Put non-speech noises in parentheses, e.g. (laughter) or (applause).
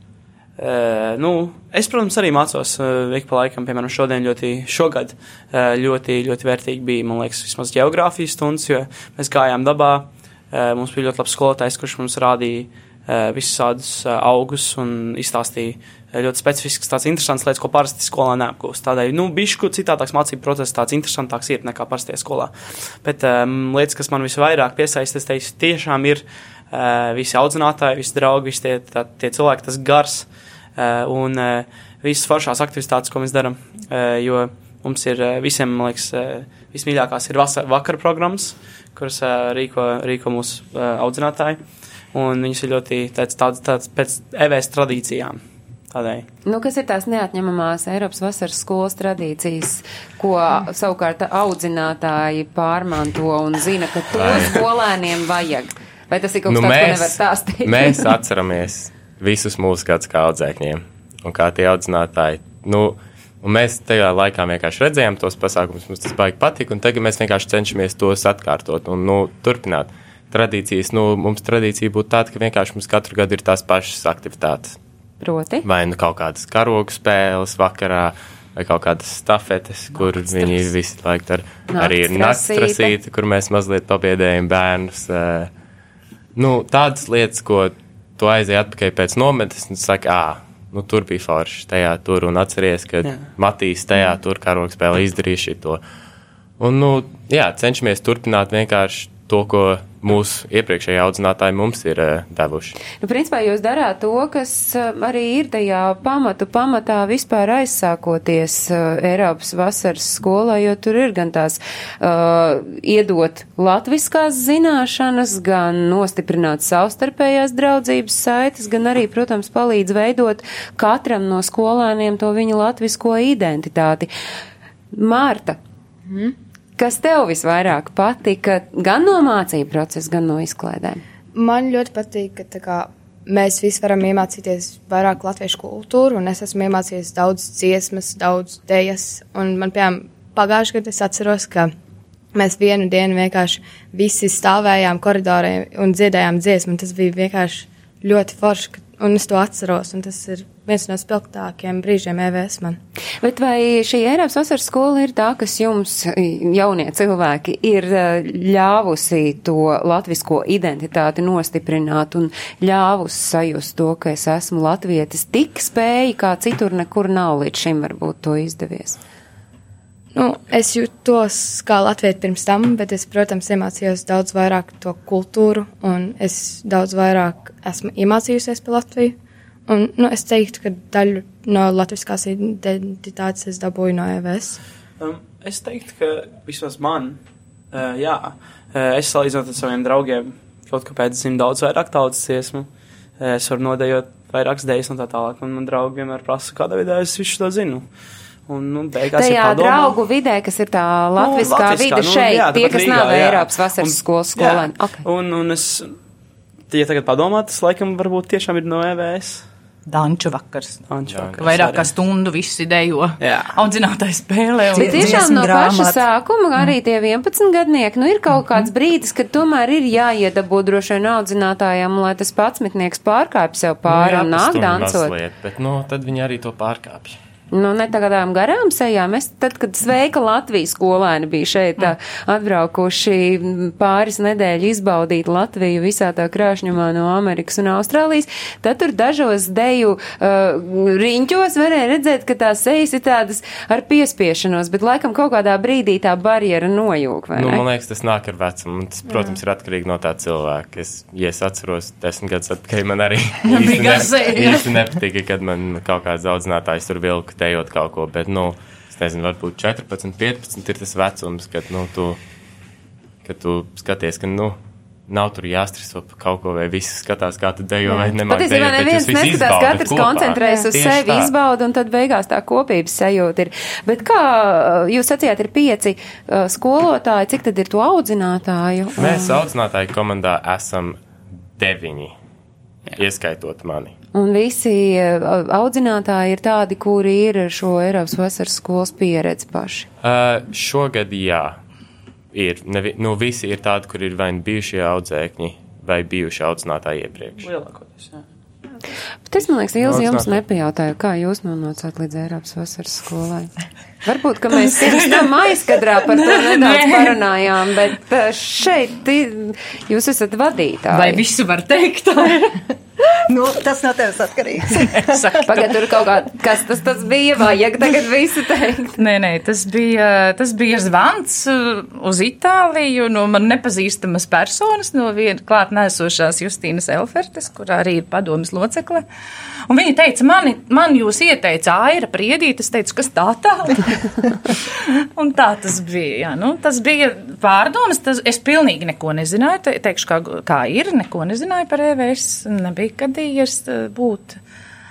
nu, es, protams, arī mācos ik pa laikam, piemēram, šodien ļoti, šogad ļoti, ļoti vērtīgi bija, man liekas, vismaz geogrāfijas stundas, jo mēs gājām dabā, mums bija ļoti labs skolotājs, kurš mums rādīja uh, augus un izstāstīja ļoti specifisks, tāds interesants lietas, ko parasti skolā neapgūst. Tādēļ, nu, bišku citādāks mācību process, tāds interesantāks ir nekā parastajā skolā. Bet um, lietas, kas man visvairāk piesaista, es teiktu, tiešām ir uh, visi audzinātāji, visi draugi, visi tie, tā, tie cilvēki, tas gars uh, un uh, visas foršās aktivitātes, ko mēs darām. Uh, jo mums ir uh, visiem, man liekas, uh, vismīļākās ir vasar, vakara programmas, kuras uh, rīko, rīko mūsu uh, audzinātāji. Un viņas ir ļoti tāds, tāds, tāds pēc EVS tradīcijām. Tādēļ. Nu, kas ir tās neatņemamās Eiropas vasaras skolas tradīcijas, ko savukārt audzinātāji pārmanto un zina, ka to skolēniem vajag? Vai tas ir kaut kas Nu, tāds, ko mēs, nevar stāstīt? mēs (laughs) atceramies visus mūsu gadus kā audzēkņiem un kā tie audzinātāji. Nu, un mēs tajā laikā vienkārši redzējām tos pasākumus, mums tas baigi patika, un tagad mēs vienkārši cenšamies tos atkārtot un nu, turpināt. Tradīcijas, nu, mums tradīcija būtu tāda, ka vienkārši mums katru gadu ir tās pašas aktivitātes. Proti? Vai nu kaut kādas karogu spēles vakarā, vai kaut kādas stafetes, kur viņi visi laiku ar, arī ir naktsrasīte, kur mēs mazliet pabiedējam bērnus. Nu, tādas lietas, ko tu aizēji atpakaļ pēc nometnes, un saki, ah, nu, tur bija forši tajā tur, un atceries, ka Jā. Matīs tajā tur karogu spēlē izdarīja šito. Un, nu, jā, cenšamies turpināt vienkārši to, ko mūsu iepriekšējie audzinātāji mums ir uh, devuši. Nu, principā jūs darāt to, kas uh, arī ir tajā pamatu pamatā vispār aizsākoties uh, Eiropas vasaras skolā, jo tur ir gan tās uh, iedot latviskās zināšanas, gan nostiprināt savstarpējās draudzības saites, gan arī, protams, palīdz veidot katram no skolēniem to viņa latvisko identitāti. Mārta, mm. Kas tev visvairāk patika gan no mācību procesa, gan no izklaidēm? Man ļoti patīk, ka kā, mēs visi varam iemācīties vairāk latviešu kultūru, un es esmu iemācījies daudz dziesmas, daudz. Un man, piemēram, pagājušajā gadā es atceros, ka mēs vienu dienu vienkārši visi stāvējām koridorē un dziedājām dziesmu, tas bija vienkārši ļoti forši, un es to atceros, tas ir viens no spilgtākajiem brīžiem EVS man. Bet vai šī Eiropas vasaras skola ir tā, kas jums, jaunie cilvēki, ir eh, ļāvusi to latvisko identitāti nostiprināt un ļāvusi sajust to, ka es esmu latvietis tik spēji, kā citur nekur nav līdz šim varbūt to izdevies? Nu, es jūtos kā latvieti pirms tam, bet es, protams, iemācījos daudz vairāk to kultūru, un es daudz vairāk esmu iemācījusies par Latviju. Un, nu, es teiktu, ka daļu no latviskās identitātes es dabūju no EVS. Um, es teiktu, ka vismaz man, uh, jā, uh, es salīdzinot ar saviem draugiem, kaut kāpēc zinu daudz vairāk tautas dziesmu. Uh, es varu nodejot vairākas dēļas un tā tālāk, un man draugi vienmēr prasa, kādā veidā es visu to zinu. Un, nu, beigās Tajā ir draugu vidē, kas ir tā latviskā, nu, nu, vide nu, šeit, jā, tie, kas Rīgā, nav jā. Eiropas vasaras Un- skolas skolēni. Okay. Un, un es, ja tagad padomā, tas laikam varbūt tiešām ir no EVS. Danču vakars. Anču vakars Vairāk kā stundu visi dejo. Jā. Audzinātājs spēlē. Bet tiešām no paša grāmata. sākuma arī tie 11 gadnieki, nu ir kaut kāds brīdis, kad tomēr ir jāiedabū droši vien audzinātājiem, lai tas patsmitnieks pārkāpj sev pāri un nāk dancot. mazliet, Bet, nu, tad viņi arī to pārkāpj. Nu, ne tādām garām sejām. Es tad, kad sveika Latvijas skolēni bija šeit mm. atbraukuši pāris nedēļu izbaudīt Latviju visā tā krāšņumā no Amerikas un Austrālijas, tad tur dažos deju uh, riņķos varēja redzēt, ka tās sejas ir tādas ar piespiešanos, bet laikam kaut kādā brīdī tā barjera nojūg, Nu, ne? man liekas, tas nāk ar vecumu. Tas, protams, ir atkarīgi no tā cilvēka. Es, ja es atceros, desmit gadus atpakaļ man arī (laughs) īsti, jā. īsti nepatika, kad man kaut kāds audzinātājs tur vilka dejot kaut ko. Bet, nu, es nezinu, varbūt 14, 15 ir tas vecums, kad, nu, tu, kad tu skaties, ka, nu, nav tur jāstreso par kaut ko, vai visi skatās, kā tu dejo, vai bet neviens visi neskatās, katrs kopā. koncentrējas uz sevi, tā. izbauda, un tad beigās tā kopības sajūta ir. Bet kā jūs sacījāt, ir pieci uh, skolotāji, cik tad ir to audzinātāju? Mēs audzinātāju komandā esam deviņi, ieskaitot mani. Un visi uh, audzinātāji ir tādi, kuri ir ar šo Eiropas vasaras skolas pieredzi paši. Uh, šogad jā, ir. Nevi, nu, visi ir tādi, kur ir vai nu bijušie audzēkņi, vai bijuši audzinātāji iepriekš. Lielākoties, jā. Bet es, man liekas, Ilzi, jums nepajautāju, kā jūs nonācāt līdz Eiropas vasaras skolai. (laughs) Varbūt, ka mēs pirms tam (laughs) aizkadrā par to nedaudz parunājām, bet šeit jūs esat vadītāji. Vai visu var teikt? (laughs) Nu, tas no tevis atkarīgs. (laughs) Pagad, tur kaut kā, kas tas, tas bija, vajag tagad visu teikt. Nē, nē, tas bija, tas bija zvans uh, uz Itāliju no man nepazīstamas personas, no viena klāt nesošās Justīnas Elfertes, kurā arī ir padomas locekle. Un viņa teica, mani, man jūs ieteica Aira Priedīt, es teicu, kas tā tā? (laughs) Un tā tas bija, jā, nu, tas bija pārdomas, tas, es pilnīgi neko nezināju, te, teikšu, kā, kā ir, neko nezināju par EVS, nebija gadījies uh, būt.